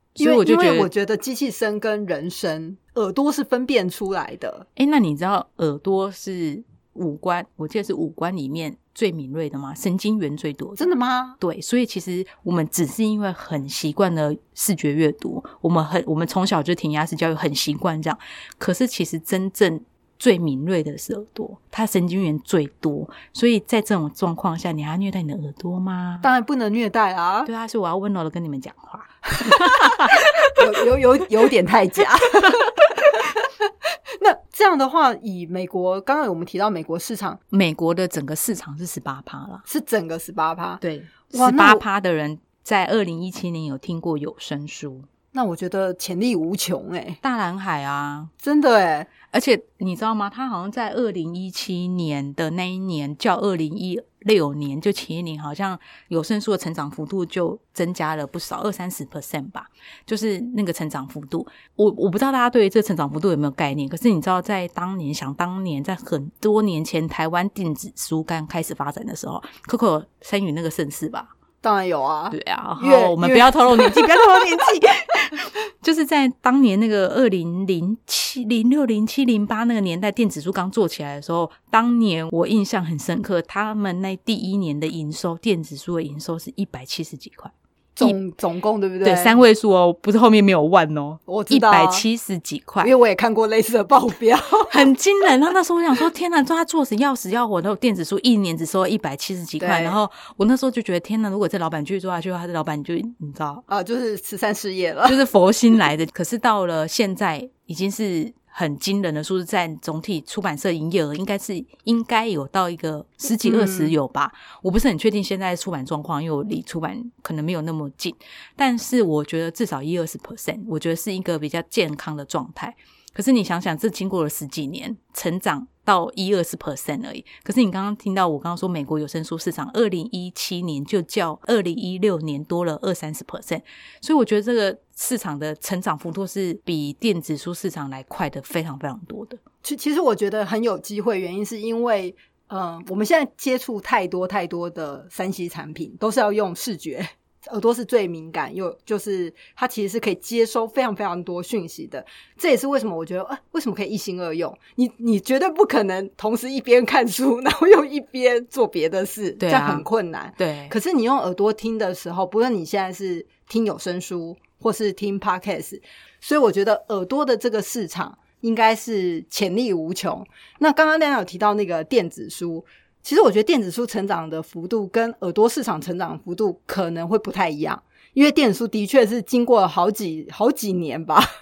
因所以为我就觉因为我得，觉得机器声跟人声耳朵是分辨出来的，哎，那你知道耳朵是五官，我记得是五官里面最敏锐的吗？神经元最多的真的吗？对，所以其实我们只是因为很习惯了视觉阅读，我们很我们从小就填鸭式教育很习惯这样。可是其实真正最敏锐的是耳朵，它神经元最多，所以在这种状况下，你还要虐待你的耳朵吗？当然不能虐待啊，对啊，所以我要温柔的跟你们讲话。有有有有点太假。 那这样的话，以美国刚刚我们提到美国市场美国的整个市场是十八趴啦，是整个十八趴，对，哇十那八我趴的人在二零一七年有听过有声书，那我觉得潜力无穷哎、大蓝海啊，真的哎、而且你知道吗？他好像在二零一七年的那一年，较二零一六年就前一年，好像有声书的成长幅度就增加了不少，二三十 percent 吧，就是那个成长幅度。我我不知道大家对于这成长幅度有没有概念，可是你知道，在当年想当年，在很多年前，台湾电子书刚开始发展的时候，Coco 参与那个盛世吧，当然有啊对，啊，越好，我们越不要透露年纪，不要透露年 纪。就是在当年那个二零零七、零六、零七、零八那个年代，电子书刚做起来的时候，当年我印象很深刻，他们那第一年的营收，电子书的营收是一百七十几块，总总共对不对？对，三位数哦，不是后面没有万哦，我知一道啊百，七十几块因为，我也看过类似的报表，很惊人。然后那时候我想说，天哪，他做死要死要活，然后电子书一年只收一百七十几块，对然后我那时候就觉得，天哪，如果这老板继续做下去的话，他这老板就你知道啊，就是慈善事业了。 就是佛心来的。可是到了现在，已经是很惊人的数字，在总体出版社营业额应该是应该有到一个十几嗯二十有吧。我不是很确定现在出版状况，因为我离出版可能没有那么近，但是我觉得至少一二十 percent，我觉得是一个比较健康的状态。可是你想想，这经过了十几年，成长到一二十 percent 而已。可是你刚刚听到我刚刚说，美国有声书市场二零一七年就较二零一六年多了二三十 percent，所以我觉得这个市场的成长幅度是比电子书市场来快的非常非常多的。其其实我觉得很有机会，原因是因为。嗯，我们现在接触太多太多的三 C 产品，都是要用视觉，耳朵是最敏感，又就是它其实是可以接收非常非常多讯息的。这也是为什么我觉得，啊，为什么可以一心二用？你你绝对不可能同时一边看书， 然后又一边做别的事，对啊这样很困难。对，可是你用耳朵听的时候，不论你现在是听有声书或是听 podcast，所以我觉得耳朵的这个市场应该是潜力无穷。那刚刚亮亮有提到那个电子书，其实我觉得电子书成长的幅度跟耳朵市场成长的幅度可能会不太一样。因为电子书的确是经过了好几好几年 吧，